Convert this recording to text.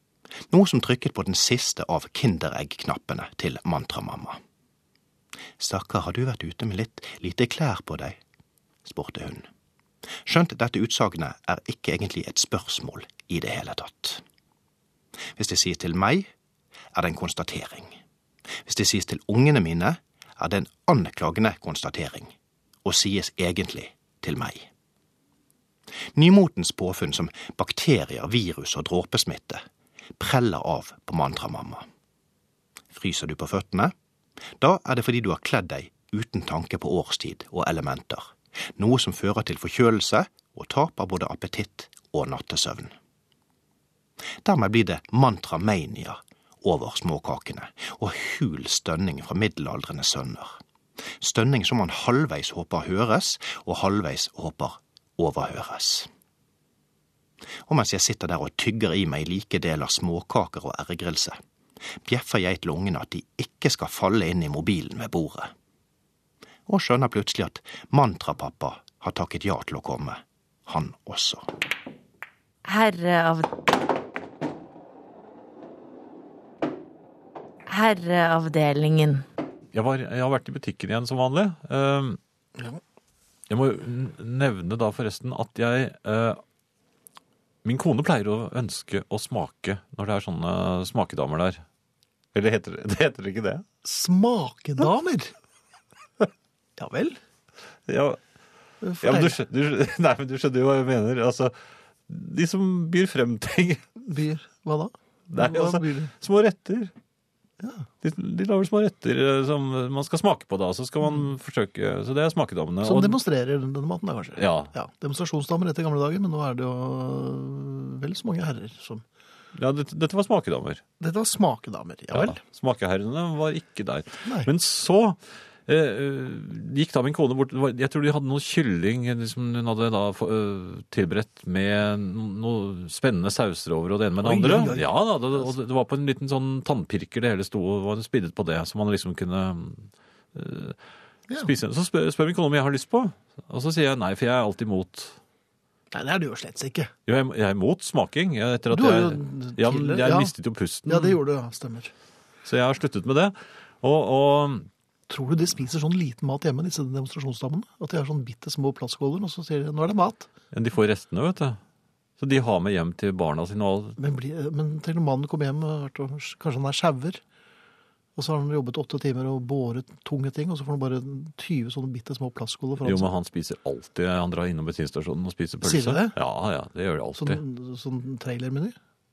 Noe som trykket på den siste av Kinderegg-knappene til mantramamma. Stakkar, har du vært ute med litt lite klær på deg? spurte hun. Skjønt dette utsagnet er ikke egentlig et spørsmål i det hele tatt. Hvis det sies til meg, er det en konstatering. Hvis det sies til ungene mine, er det en anklagende konstatering, og sies egentlig til meg. Nymotens påfunn som bakterier, virus og dråpesmitte preller av på mantramamma. Fryser du på føttene? Da er det fordi du har kledd deg uten tanke på årstid og elementer, noe som fører til forkjølelse og tap av både appetitt og nattesøvn. Dermed blir det mantramania over småkakene og hul stønning fra middelaldrende sønner. Stønning som man halvveis håper høres, og halvveis håper overhøres. Og mens jeg sitter der og tygger i meg like deler småkaker og ergrelse, bjeffer jeg til ungene at de ikke skal falle inn i mobilen ved bordet. Og skjønner plutselig at mantrapappa har takket ja til å komme, han også. Herre av Herreavdelingen. Jeg, var, jeg har vært i butikken igjen som vanlig. Ehm, Jeg må jo n- nevne da forresten at jeg eh, Min kone pleier å ønske å smake når det er sånne smakedamer der. Eller heter det, det heter ikke det? Smakedamer! Ja vel? Ja, ja, men du, skjø- du, skjø- nei, men du skjønner jo hva jeg mener. Altså, de som byr frem ting. Byr Hva da? Nei, Hva altså, byr de? små retter. De, de lager små retter eh, som man skal smake på, da. Så skal man forsøke Så det er smakedammene. Som og- demonstrerer den- denne maten, da, kanskje? Ja. ja. Demonstrasjonsdamer etter gamle dager, men nå er det jo vel så mange herrer som ja, dette, dette var smakedammer. Dette var smakedamer, ja Ja, vel? Smakeherrene var ikke der. Nei. Men så eh, eh, gikk da min kone bort det var- Jeg tror de hadde noe kylling eh, som hun hadde da få- eh, tilberedt med no- noe spennende sauser over og det ene med det Oi, andre. oi, oi. Ja da, det, og det- det var på en liten sånn tannpirker det hele sto og var spiddet på det, så man liksom kunne eh, Ja. spise. Så spør, spør min kone om jeg har lyst på, og så sier jeg nei, for jeg er alltid imot. Nei, det er det jo slett ikke. Jo, jeg, jeg er imot smaking. Jeg, etter at Du har jeg, jo ja, men tidligere- jeg ja. mistet jo pusten, Ja, det gjorde du, ja. Stemmer. så jeg har sluttet med det. Og, og Tror du de spiser sånn liten mat hjemme, disse demonstrasjonsdamene? At de har sånn bitte små plastskåler, og så sier de 'nå er det mat'. Men de får restene, vet du. Så de har med hjem til barna sine og alt. Men, bli, men til når mannen kommer hjem, og har vært og- kanskje han er sjauer. Og så har han jobbet åtte timer og båret tunge ting, og så får han bare 20 sånne bitte små plastskåler Jo, foran men seg. han spiser alltid. Han drar innom bensinstasjonen og spiser pølse. Sier du det? Ja, ja, det gjør de alltid. Eh, Sånn, sånn trailermeny.